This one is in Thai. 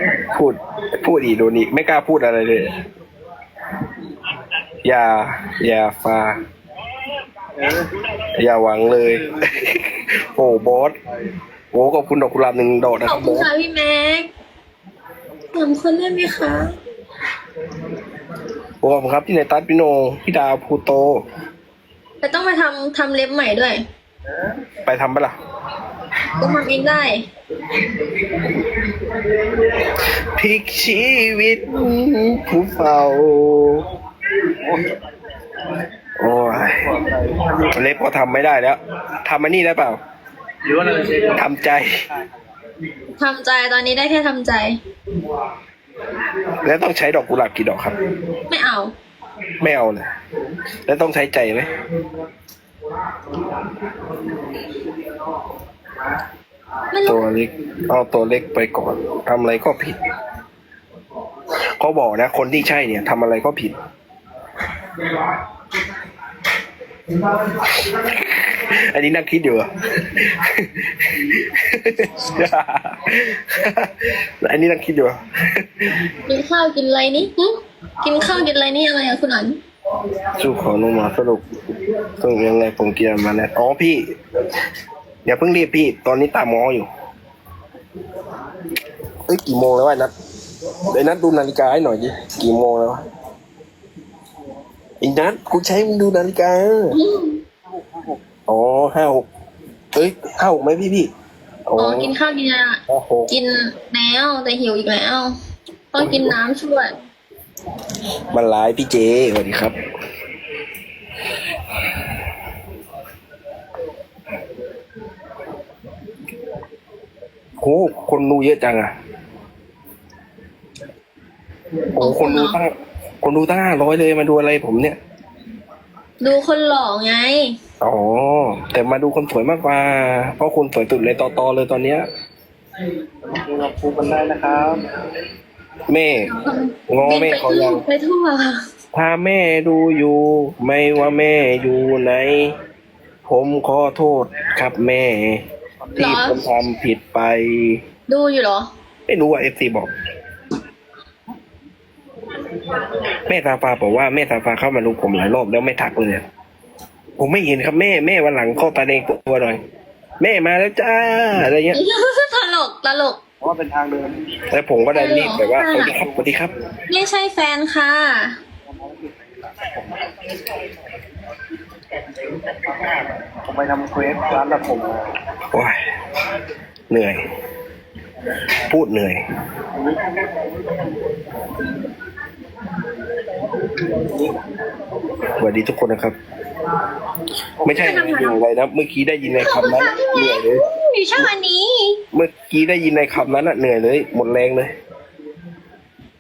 พูด พูดอีโดนอีกไม่กล้าพูดอะไรเลย อย่า อย่าฟาอย่าหวังเลย โอ้บอสโอ้ขอบคุณดอกกุหลาบหนึ่งดอกนะขคอรับบคุบณอสค่ะพี่แม็กสามคนได้ไหมคะ โอ้ขอบคุณครับพี่ในตัดพี่โนพี่ดาวภูโต แต่ต้องไปทำทำเล็บใหม่ด้วย ไปทำปะล่ะ ก็ทำเองได้ พลิกชีวิตผู้เฝ้า โอ้ยเล็บก็ทำไม่ได้แล้วทำมันนี่ได้เปล่า หรือว่าเราจะใช้ทำใจ ทำใจตอนนี้ได้แค่ทำใจ แล้วต้องใช้ดอกกุหลาบกี่ดอกครับ ไม่เอา ไม่เอาเลยแล้วต้องใช้ใจไหมไม่ตัรู้วเล็ก เอาตัวเล็กไปก่อนทำอะไรก็ผิด เขาบอกนะ คนที่ใช่เนี่ยทำอะไรก็ผิด อันนี้นั่งคิดอยู่เหรออันนี้นั่งคิดอยู่เหรอกินข้าวกินอะไรนี่หึกินข้าวกินอะไรนี่อะไรอะคุณอันสู้ของลงมาสรุปต้องยังไงผมเกียร์มาแล้วอ๋อพี่อย่าเพิ่งรีบพี่ ตอนนี้ตามหมออยู่เอ้ยกี่โมงแล้ววะไอ้นัดไอ้นัดดูนาฬิกาให้หน่อยดิกี่โมงแล้ววะ ไอ้นัดกูใช้มึงดูนาฬิกาอืมอ๋อห้าหกเอ้ยห้าหกไหมพี่พี่อ๋ออ๋อกินข้าวกินอะไรห้าหกกินแล้วแต่หิวอีกแล้ว ต้องกินน้ำช่วยมันร้ายพี่เจสวัสดีครับ โห คนดูเยอะจังอะโอ้โหคนดูตั้ง คนดูตั้งห้าร้อยเลยมาดูอะไรผมเนี่ย ดูคนหล่อไง อ๋อ แต่มาดูคนสวยมากกว่า เพราะคนสวยสุดในตอตอเลยตอนเนี้ยดูเราพูดกันได้นะครับ แม่งอบินแม่ไปเขายังไปทั่วถ้าแม่ดูอยู่ ไม่ว่าแม่อยู่ไหน ผมขอโทษครับแม่ ที่ผมทำผิดไป ดูอยู่เหรอ ไม่รู้ว่าเอฟซีบอก แม่ตาฟ้าบอกว่าแม่ตาฟ้าเข้ามาดูผมหลายรอบแล้วไม่ทักเลยผมไม่เห็นครับแม่แม่วันหลังเข้าตาแดงตัวหน่อย แม่มาแล้วจ้าอะไรเงี้ยตลกตลกเพราะว่าเป็นทางเดินแล้วผมก็ได้รีบแบบว่าสวัสดีครับสวัสดีครับไม่ใช่แฟนค่ะผมไปทำเควสร้านตัดผมมาโอ้ยเหนื่อย พูดเหนื่อย สวัสดีทุกคนนะครับ ไม่ใช่อยู่อะไรนะ เมื่อกี้ได้ยินในขอบคำคุณนั้นค่ะพี่เหนื่แม็อยกเลยอยู่ช่องอันนี้ เมื่อกี้ได้ยินในคำนั้นอะเหนื่อยเลย หมดแรงเลย